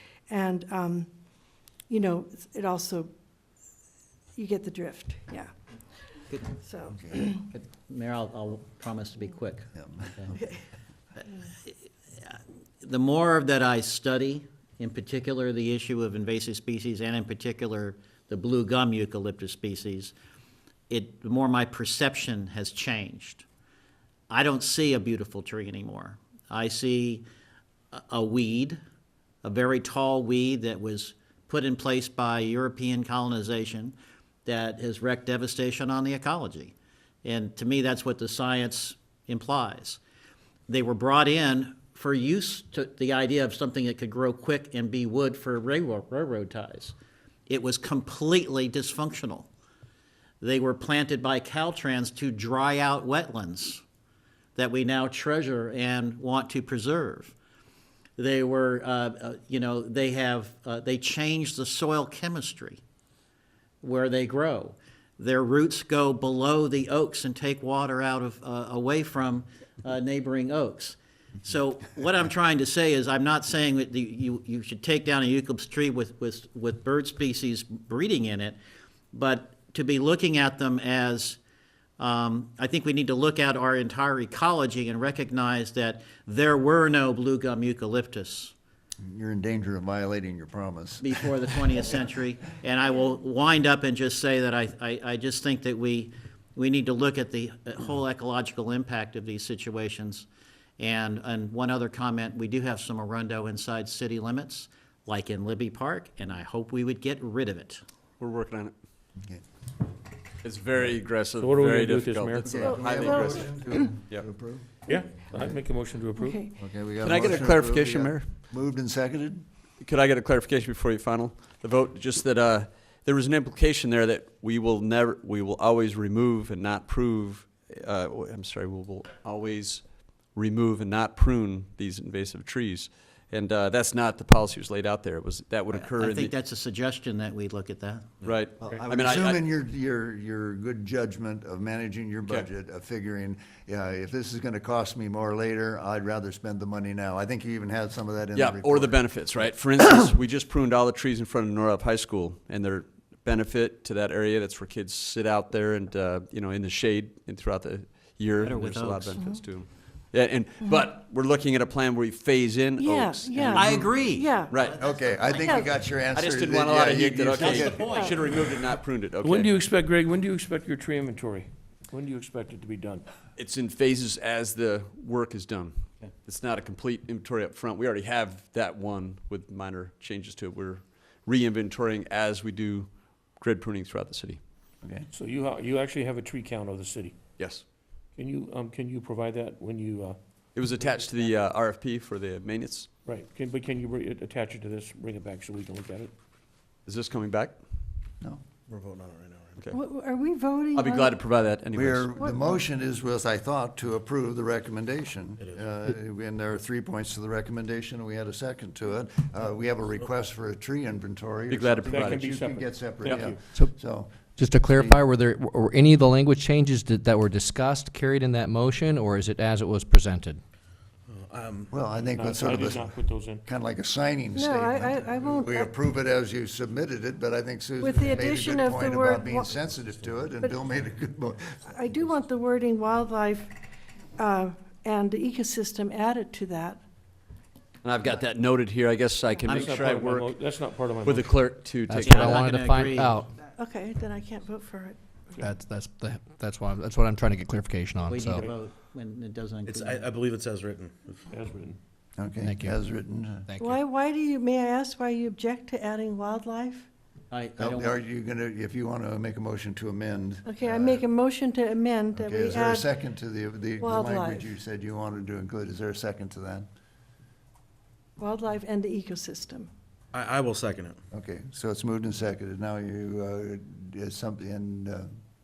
And, um, you know, it also, you get the drift, yeah. Good. So, Good. Mayor, I'll, I'll promise to be quick. Okay. The more that I study, in particular, the issue of invasive species, and in particular, the blue gum eucalyptus species, it, the more my perception has changed. I don't see a beautiful tree anymore. I see a- a weed, a very tall weed that was put in place by European colonization that has wreaked devastation on the ecology. And to me, that's what the science implies. They were brought in for use to the idea of something that could grow quick and be wood for railroad, railroad ties. It was completely dysfunctional. They were planted by Caltrans to dry out wetlands that we now treasure and want to preserve. They were, uh, uh, you know, they have, uh, they changed the soil chemistry where they grow. Their roots go below the oaks and take water out of, uh, away from uh, neighboring oaks. So what I'm trying to say is, I'm not saying that the- you, you should take down a eucalyptus tree with, with, with bird species breeding in it, but to be looking at them as, um, I think we need to look at our entire ecology and recognize that there were no blue gum eucalyptus You're in danger of violating your promise. before the 20th century. And I will wind up and just say that I, I, I just think that we, we need to look at the uh, whole ecological impact of these situations. And, and one other comment, we do have some arundo inside city limits, like in Libby Park, and I hope we would get rid of it. We're working on it. Okay. It's very aggressive, So what are we very gonna do with difficult. this, It's Mayor? Okay, uh, we have highly a aggressive. motion to- Yeah. to approve? Yeah, I'd make a motion to approve. okay. Okay, we got Can a I get a motion to approve. We clarification, got- Mayor? Moved and seconded? Could I get a clarification before you final the vote? Just that uh, there was an implication there that we will never, we will always remove and not prove. Uh, w- I'm sorry, we will always remove and not prune these invasive trees, and uh, that's not the policy was laid out there. It was that would occur I in think the that's a suggestion that we look at that. right. Well, I I'm mean, I- I- assuming your, your, your good judgment of managing your Okay. budget, of figuring, yeah, if this is gonna cost me more later, I'd rather spend the money now. I think you even had some of that in the Yeah, report. or the benefits, right? For instance, we just pruned all the trees in front of Norup High School, and their benefit to that area, that's where kids sit out there and, uh, you know, in the shade and throughout the year. Better and with There's a lot oaks. Mm-hmm. of benefits to them. Yeah, and, but we're looking at a plan where you phase in Yeah, oaks. and- yeah. I agree. Yeah. Right. Okay, I think you Yeah. got your answer. I just didn't want a lot of heat that, okay, That's the point. should have removed it, not pruned it, okay? When do you expect, Greg, when do you expect your tree inventory? When do you expect it to be done? It's in phases as the work is done. It's not a complete inventory up front. We already have that one with minor changes to it. We're re-inventorying as we do grid pruning throughout the city. So you, ha- you actually have a tree count of the city. Yes. Can you, um, can you provide that when you, uh, It was attached to the uh, RFP for the maintenance. right, can, but can you re- attach it to this, bring it back so we can look at it? Is this coming back? W- Are we voting? I'll be on- glad to provide that anyways. We're, the motion is, was, I thought, to approve the recommendation. Uh, And there are three points to the recommendation, and we had a second to it. Uh, We have a request for a tree inventory. Be or glad to something provide That can You be can separate. get separate, Thank yeah. you. So, Just to clarify, were there, were any of the language changes that, that were discussed carried in that motion, or is it as it was presented? well, I think No, that's sort I of a, did not put those in. kind of like a signing No, I- statement. I- I won't- We approve it as you submitted it, but I think Susan With the made a addition good of the point word about wa- being sensitive to it, and Bill made a good point. I do want the wording wildlife uh, and ecosystem added to that. And I've got that noted here. I guess I can I'm make That's sure not I part of my mo- work That's not part of my with the motion. clerk to That's take I'm what I not that. wanted gonna to find agree. out. Okay, then I can't vote for it. That's, that's, the that's why, that's what I'm trying to get clarification We on, need to so, vote when it doesn't It's, include. I, I believe it's as written. As written. Okay, Thank you. as written. thank you. Why, why do you, may I ask why you object to adding wildlife? I, I don't, Are you gonna, if you want to make a motion to amend? Okay, I make a motion to amend that Uh, Okay, we is there a add. second to the, the- the wildlife. language you said you wanted to include? Is there a second to that? Wildlife and the ecosystem. I, I will second it. Okay, so it's moved and seconded. Now you, uh, is something, and, uh,